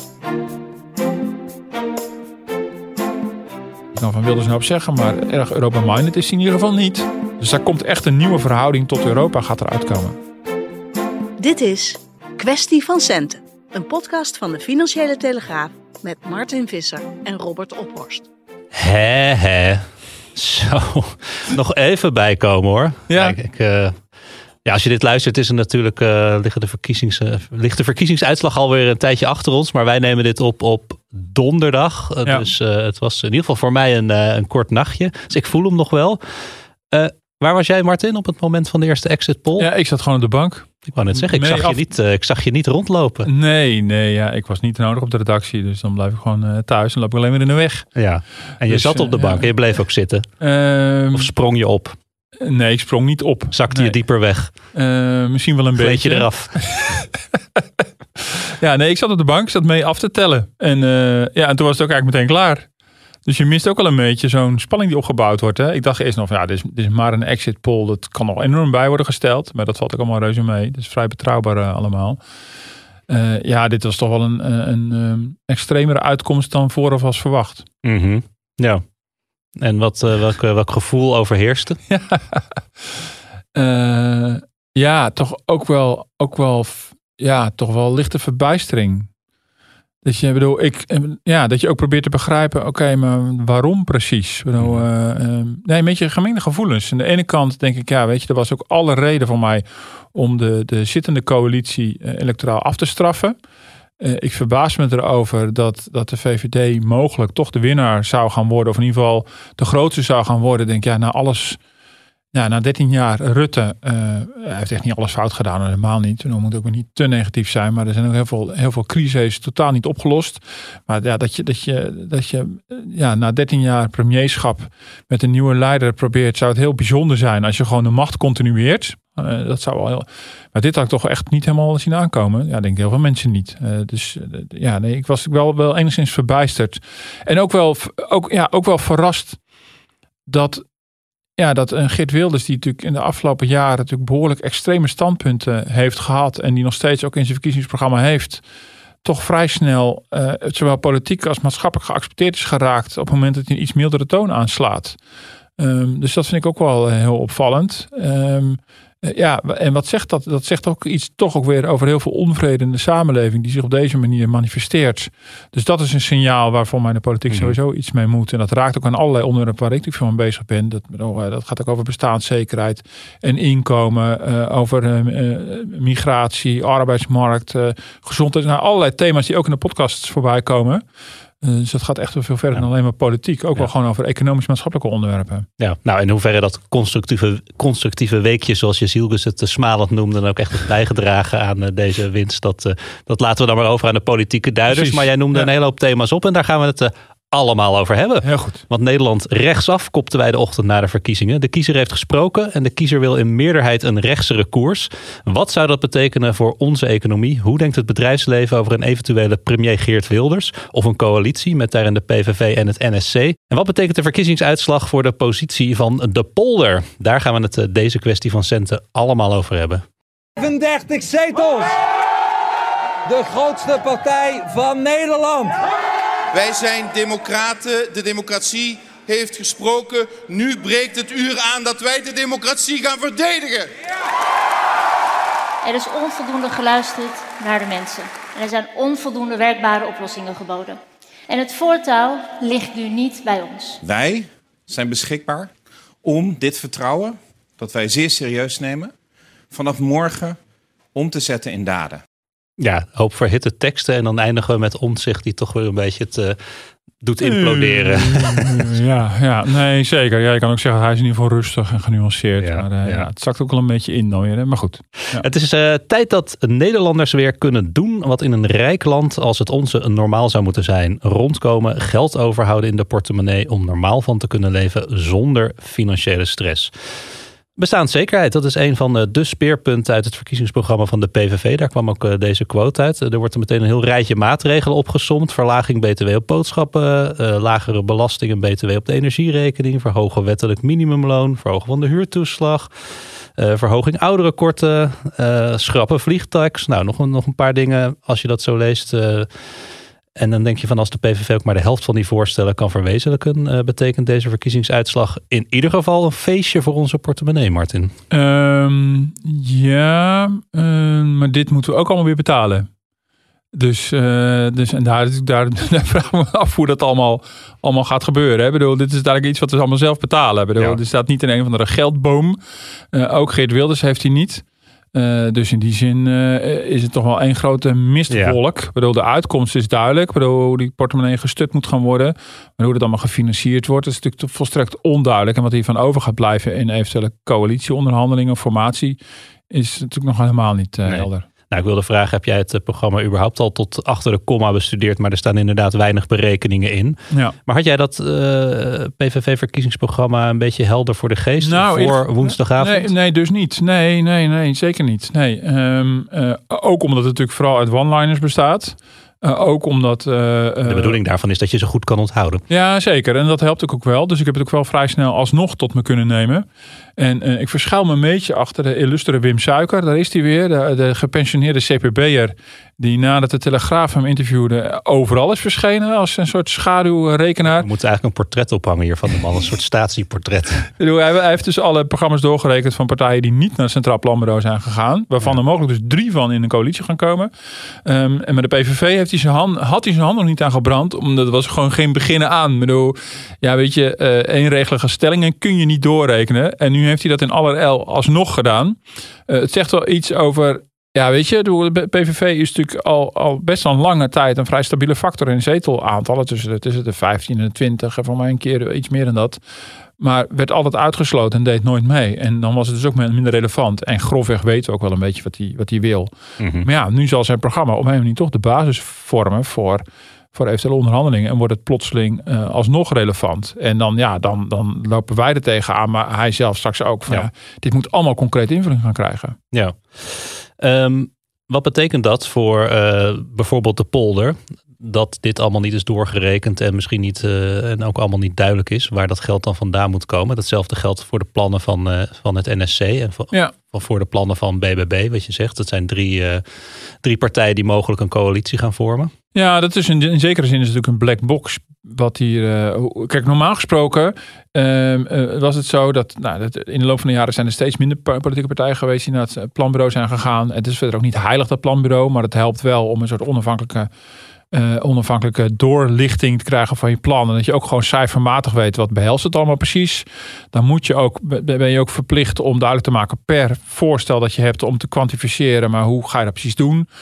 Wilders nou op zeggen, maar erg Europa-minded is hij in ieder geval niet. Dus daar komt echt een nieuwe verhouding tot Europa gaat eruit komen. Dit is Kwestie van Centen, een podcast van de Financiële Telegraaf met Martin Visser en Robert Ophorst. Hè, hè. Zo, nog even bijkomen hoor. Ja. Kijk, ik, eh, ja, als je dit luistert, is er natuurlijk uh, liggen de verkiezings, uh, ligt de verkiezingsuitslag alweer een tijdje achter ons. Maar wij nemen dit op op donderdag. Uh, Ja. Dus het was in ieder geval voor mij een, een kort nachtje. Dus ik voel hem nog wel. waar was jij, Martin, op het moment van de eerste exit poll? Ja, ik zat gewoon op de bank. Ik wou net zeggen, ik, Nee, zag af- je niet, ik zag je niet rondlopen. Nee, nee, ja, ik was niet nodig op de redactie. Dus dan blijf ik gewoon eh, thuis en loop ik alleen weer in de weg. Ja. En je Dus, zat op de eh, bank ja. en je bleef ook zitten. Ehm, Of sprong je op? Nee, ik sprong niet op. Zakte nee. je dieper weg? Eh, misschien wel een Gleed beetje. je eraf? Ja, nee, ik zat op de bank, zat mee af te tellen. En, eh, ja, en toen was het ook eigenlijk meteen klaar. Dus je mist ook wel een beetje zo'n spanning die opgebouwd wordt. Hè? Ik dacht eerst nog, ja, dit is, dit is maar een exit poll. Dat kan nog enorm bij worden gesteld. Maar dat valt ook allemaal reuze mee. Dat is vrij betrouwbaar eh, allemaal. Ja, dit was toch wel een, een, een ehm, extremere uitkomst dan vooraf was verwacht. Mhm. Ja. En wat, eh, welk, eh, welk gevoel overheerste? Eh, ja, toch ook wel, ook wel, ja, toch wel lichte verbijstering. Dat je, bedoel, ik, ja, dat je ook probeert te begrijpen, oké, maar waarom precies? Bedoel, nee, een beetje gemengde gevoelens. Aan de ene kant denk ik, ja, weet je, er was ook alle reden voor mij om de, de zittende coalitie electoraal af te straffen. Eh, ik verbaas me erover dat, dat de VVD mogelijk toch de winnaar zou gaan worden, of in ieder geval de grootste zou gaan worden. Denk ja, na alles ja, na 13 jaar Rutte, eh, hij heeft echt niet alles fout gedaan, helemaal niet. Dan moet ook niet te negatief zijn, maar er zijn ook heel veel, heel veel crises totaal niet opgelost. Maar ja, dat je, dat je, dat je eh, ja, na 13 jaar premierschap met een nieuwe leider probeert, zou het heel bijzonder zijn als je gewoon de macht continueert. Eh, dat zou wel heel, maar dit had ik toch echt niet helemaal zien aankomen. Ja, ik denk heel veel mensen niet. Eh, dus eh, ja, nee, ik was wel, wel enigszins verbijsterd. En ook wel, ook, ja, ook wel verrast dat ja, dat een Geert Wilders, die natuurlijk in de afgelopen jaren natuurlijk behoorlijk extreme standpunten heeft gehad. En die nog steeds ook in zijn verkiezingsprogramma heeft. Toch vrij snel, zowel politiek als maatschappelijk geaccepteerd is geraakt. op het moment dat hij een iets mildere toon aanslaat. Ehm, dus dat vind ik ook wel heel opvallend. Eh, ja, en wat zegt dat? Dat zegt ook iets toch ook weer over heel veel onvrede in de samenleving. die zich op deze manier manifesteert. Dus dat is een signaal waarvoor mij de politiek Mhm. sowieso iets mee moet. En dat raakt ook aan allerlei onderwerpen waar ik natuurlijk van bezig ben. Dat, eh, dat gaat ook over bestaanszekerheid en inkomen. eh, over eh, eh, migratie, arbeidsmarkt, eh, gezondheid. Nou, allerlei thema's die ook in de podcasts voorbij komen. Eh, dus dat gaat echt veel verder dan alleen maar politiek. Ook wel gewoon over economisch-maatschappelijke onderwerpen. Ja, nou in hoeverre dat constructieve, constructieve weekje, zoals je Zielgus het eh, smalend noemde, dan ook echt heeft bijgedragen aan eh, deze winst. Dat, dat laten we dan maar over aan de politieke duiders. Precies, Maar jij noemde een hele hoop thema's op en daar gaan we het allemaal over hebben. Heel goed. Want Nederland rechtsaf kopten wij de ochtend na de verkiezingen. De kiezer heeft gesproken en de kiezer wil in meerderheid een rechtsere koers. Wat zou dat betekenen voor onze economie? Hoe denkt het bedrijfsleven over een eventuele premier Geert Wilders? Of een coalitie met daarin de PVV en het NSC? En wat betekent de verkiezingsuitslag voor de positie van de polder? Daar gaan we het eh, deze kwestie van centen allemaal over hebben. 35 zetels. De grootste partij van Nederland. Wij zijn democraten, de democratie heeft gesproken. Nu breekt het uur aan dat wij de democratie gaan verdedigen. Er is onvoldoende geluisterd naar de mensen. En er zijn onvoldoende werkbare oplossingen geboden. En het voortouw ligt nu niet bij ons. Wij zijn beschikbaar om dit vertrouwen, dat wij zeer serieus nemen, vanaf morgen om te zetten in daden. Ja, hoop verhitte teksten en dan eindigen we met omzicht die toch weer een beetje het, eh, doet imploderen. ja, ja, nee, zeker. Ja, je kan ook zeggen, hij is in ieder geval rustig en genuanceerd. Ja, maar eh, ja. ja. het zakt ook wel een beetje in dan weer. hè. Maar goed. Het is eh, tijd dat Nederlanders weer kunnen doen wat in een rijk land als het onze normaal zou moeten zijn. Rondkomen, geld overhouden in de portemonnee om normaal van te kunnen leven zonder financiële stress. Bestaanszekerheid, dat is een van de, speerpunten uit het verkiezingsprogramma van de PVV. Daar kwam ook eh, deze quote uit. Er wordt er meteen een heel rijtje maatregelen opgesomd. Verlaging BTW op boodschappen, eh, lagere belasting en BTW op de energierekening, verhogen wettelijk minimumloon, verhogen van de huurtoeslag, eh, verhoging ouderenkorten, eh schrappen vliegtax. Nou, nog een, nog een paar dingen als je dat zo leest. En dan denk je van als de PVV ook maar de helft van die voorstellen kan verwezenlijken, eh, betekent deze verkiezingsuitslag in ieder geval een feestje voor onze portemonnee, Martin. Ehm, ja, ehm, maar dit moeten we ook allemaal weer betalen. Dus, eh, dus en daar, daar, daar vragen we me af hoe dat allemaal, allemaal gaat gebeuren. Hè? Ik bedoel, dit is dadelijk iets wat we allemaal zelf betalen. Ik bedoel, Ja. Er staat niet in een of andere geldboom. Eh, ook Geert Wilders heeft hij niet. Eh, dus in die zin eh, is het toch wel één grote mistwolk. Ik bedoel, de uitkomst is duidelijk. Bedoel, hoe die portemonnee gestut moet gaan worden. Maar hoe dat allemaal gefinancierd wordt, is natuurlijk volstrekt onduidelijk. En wat hiervan over gaat blijven in eventuele coalitieonderhandelingen, formatie, is natuurlijk nog helemaal niet Nee. helder. Nou, ik wilde vragen, heb jij het eh, programma überhaupt al tot achter de komma bestudeerd? Maar er staan inderdaad weinig berekeningen in. Ja. Maar had jij dat eh, PVV-verkiezingsprogramma een beetje helder voor de geest Nou, voor woensdagavond? Nee, nee, dus niet. Nee, nee, nee, zeker niet. Nee, Ehm, eh, ook omdat het natuurlijk vooral uit one-liners bestaat. Ook omdat... De bedoeling daarvan is dat je ze goed kan onthouden. Ja, zeker. En dat helpt ook wel. Dus ik heb het ook wel vrij snel alsnog tot me kunnen nemen. En eh, ik verschuil me een beetje achter de illustere Wim Suiker. Daar is hij weer, de, de gepensioneerde CPB'er... die nadat de Telegraaf hem interviewde... overal is verschenen als een soort schaduwrekenaar. We moeten eigenlijk een portret ophangen hier van de man. Een soort statieportret. Ik bedoel, Hij, hij heeft dus alle programma's doorgerekend van partijen die niet naar het Centraal Planbureau zijn gegaan. Waarvan er mogelijk dus drie van in een coalitie gaan komen. Ehm, en met de PVV heeft hij zijn hand, had hij zijn hand nog niet aan gebrand. Omdat er was gewoon geen beginnen aan. Ik bedoel, ja weet je, eh eenregelige stellingen kun je niet doorrekenen. En nu heeft hij dat in allerijl alsnog gedaan. Eh, het zegt wel iets over... Ja, weet je, de PVV is natuurlijk al, al best wel een lange tijd een vrij stabiele factor in zetelaantallen. Tussen de, tussen de 15 en de 20 en voor mij een keer iets meer dan dat. Maar werd altijd uitgesloten en deed nooit mee. En dan was het dus ook minder relevant. En grofweg weten we ook wel een beetje wat hij, wat wil. Mhm. Maar ja, nu zal zijn programma op een manier toch de basis vormen voor, voor eventuele onderhandelingen. En wordt het plotseling eh, alsnog relevant. En dan, ja, dan, dan lopen wij er tegenaan. Maar hij zelf straks ook. Van, Ja. ja. dit moet allemaal concreet invulling gaan krijgen. Ja. Ehm, wat betekent dat voor eh, bijvoorbeeld de polder? Dat dit allemaal niet is doorgerekend en misschien niet eh, en ook allemaal niet duidelijk is waar dat geld dan vandaan moet komen. Datzelfde geldt voor de plannen van, eh, van het NSC en voor, Ja. voor de plannen van BBB, wat je zegt. Dat zijn drie, eh, drie partijen die mogelijk een coalitie gaan vormen. Ja, dat is in, in zekere zin is natuurlijk een black box. Wat hier. kijk, normaal gesproken ehm, eh, was het zo dat, nou, dat in de loop van de jaren zijn er steeds minder politieke partijen geweest die naar het planbureau zijn gegaan. Het is verder ook niet heilig dat planbureau, maar het helpt wel om een soort onafhankelijke. Eh, onafhankelijke doorlichting te krijgen van je plan. En dat je ook gewoon cijfermatig weet wat behelst het allemaal precies. Dan moet je ook, be- ben je ook verplicht om duidelijk te maken per voorstel dat je hebt om te kwantificeren. Maar hoe ga je dat precies doen?